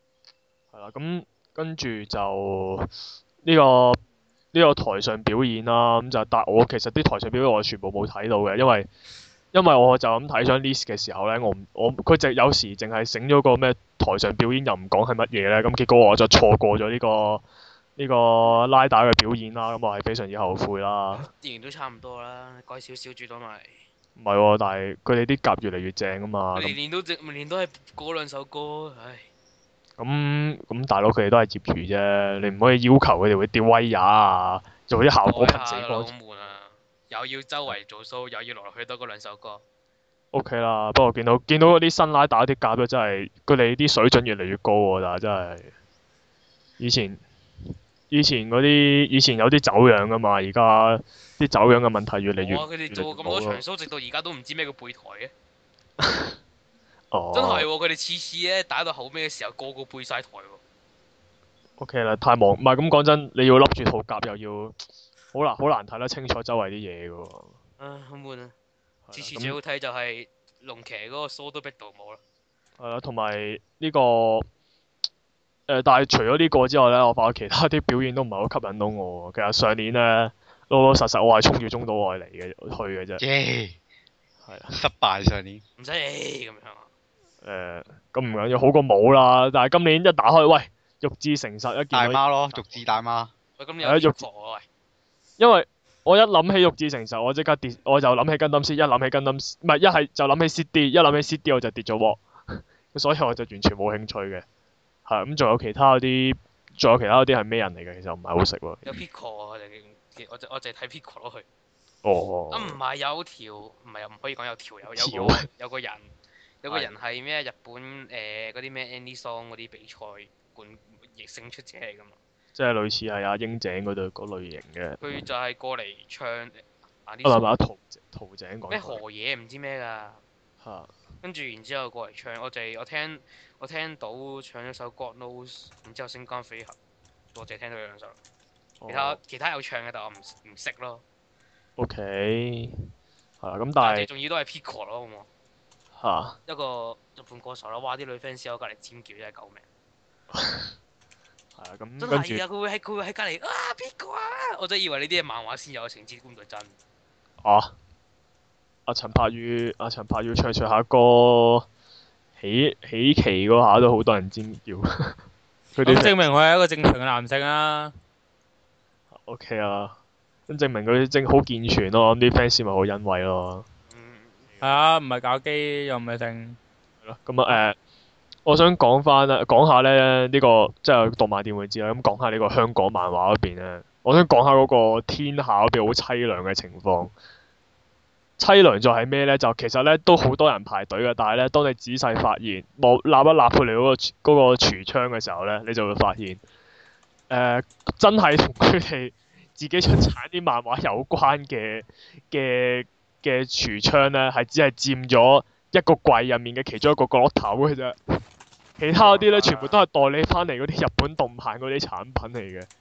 係啦，咁跟住就呢、個呢、個台上表演啦，咁就但我其實啲台上表演我全部冇睇到嘅，因為因為我就咁睇張 list 嘅時候咧，我唔我佢就有時淨係醒咗個咩台上表演又唔講係乜嘢咧，咁結果我就錯過咗呢、個呢、個拉打嘅表演啦，咁我係非常之後悔啦。自然都差唔多啦，改少少最多咪。唔係喎，但係佢哋啲夾越嚟越正啊嘛，咁年年都直，年年都係嗰兩首歌，唉，咁咁大佬佢哋都係業餘啫，你唔可以要求佢哋會吊威也啊，做啲效果改噴下死啦，好光。悶啊！又要周圍做 show，又要落落去多嗰兩首啊歌， O K 啦，不過見到見到嗰啲新拉打啲夾咧，真係佢哋啲水準越嚟越高喎，但係真係以前以前嗰啲以前有啲走樣噶嘛，而家啲走樣嘅問題越嚟越哇！佢哋做咁多場 show，直到而家都唔知咩叫背台嘅，真係哦喎！佢哋次次咧打到後尾嘅時候，個個背晒台喎。 ，O K 啦，太忙唔係咁講真，你要笠住套夾又要好難好難睇得清楚周圍啲嘢噶喎。唉，好悶啊！係啦次次咁最好睇就係龍騎嗰個 show 都逼到冇啦。係啦，同埋呢個誒、但係除咗呢個之外咧，我發覺其他啲表演都唔係好吸引到我喎。其實上年咧，老老實實我係衝住中島愛嚟嘅去嘅啫。耶！係啊，失敗上年。唔使理咁樣啊！誒呃咁唔緊要，好過冇啦。但係今年一打開，喂，玉置誠實一大見到，媽咯，逐字大媽。喂，咁你係啊有肉肉我喂，因為我一諗起玉置誠實，我即刻跌，我就諗起 Gundam Seed，一諗起 Gundam Seed，唔係一係就諗起 CD，一諗起 CD 我就跌咗鑊， 所以我就完全冇興趣嘅。係咁，仲有其他嗰啲，仲有其他嗰啲係咩人嚟嘅？其實我唔係好識喎。有 Pico 啊！我就我就我就睇 Pico 落去。哦，啊，唔係有條，唔係又唔可以講有條友，有條個有個人，有個係人係咩日本誒嗰啲咩 Andy Song 嗰啲比賽冠逆勝出者嚟噶嘛？即係類似係阿英井嗰度嗰類型嘅，佢就係過嚟唱啊我諗啲下陶陶井哦講咩過何嘢唔知咩㗎，嚇跟住然之後過嚟唱，我就係我聽我聽到唱咗首 God Knows，然之後星光飛行，我淨係聽到佢兩首，其他哦其他有唱嘅，但我唔唔識咯， OK 係啦，咁但但係係仲要都係 Pico 咯，好冇？嚇一個日本歌手啦，哇！啲女 fans 喺我隔離尖叫真係救命！係啊，咁真跟住係啊！佢會喺佢會喺隔離啊邊個啊！我真係以為呢啲係漫畫先有嘅情節，估唔到真。啊阿陳柏宇阿陳柏宇唱唱下歌，起起期嗰下都好多人尖叫， 佢咁哋證明佢係一個正常嘅男性啊啦。 OK 啊，咁證明佢正好健全咯，咁啲 fans 咪好欣慰咯。嗯，係啊，唔係搞基又唔係性。係咯，咁啊誒，我想講翻啦，講下咧呢、呢個即係動漫店會知啦，咁講下呢個香港漫畫嗰邊咧，我想講下嗰個天下嗰邊好凄涼嘅情況。凄涼就係咩咧？就其實咧都好多人排隊嘅，但係咧，當你仔細發現，望立一立佢哋嗰個廚嗰個櫥窗嘅時候咧，你就會發現，誒、真係同佢哋自己出產啲漫畫有關嘅嘅嘅櫥窗咧，係只係佔咗一個櫃入面嘅其中一個角落頭嘅啫，其他嗰啲咧全部都係代理翻嚟嗰啲日本動漫嗰啲產品嚟嘅。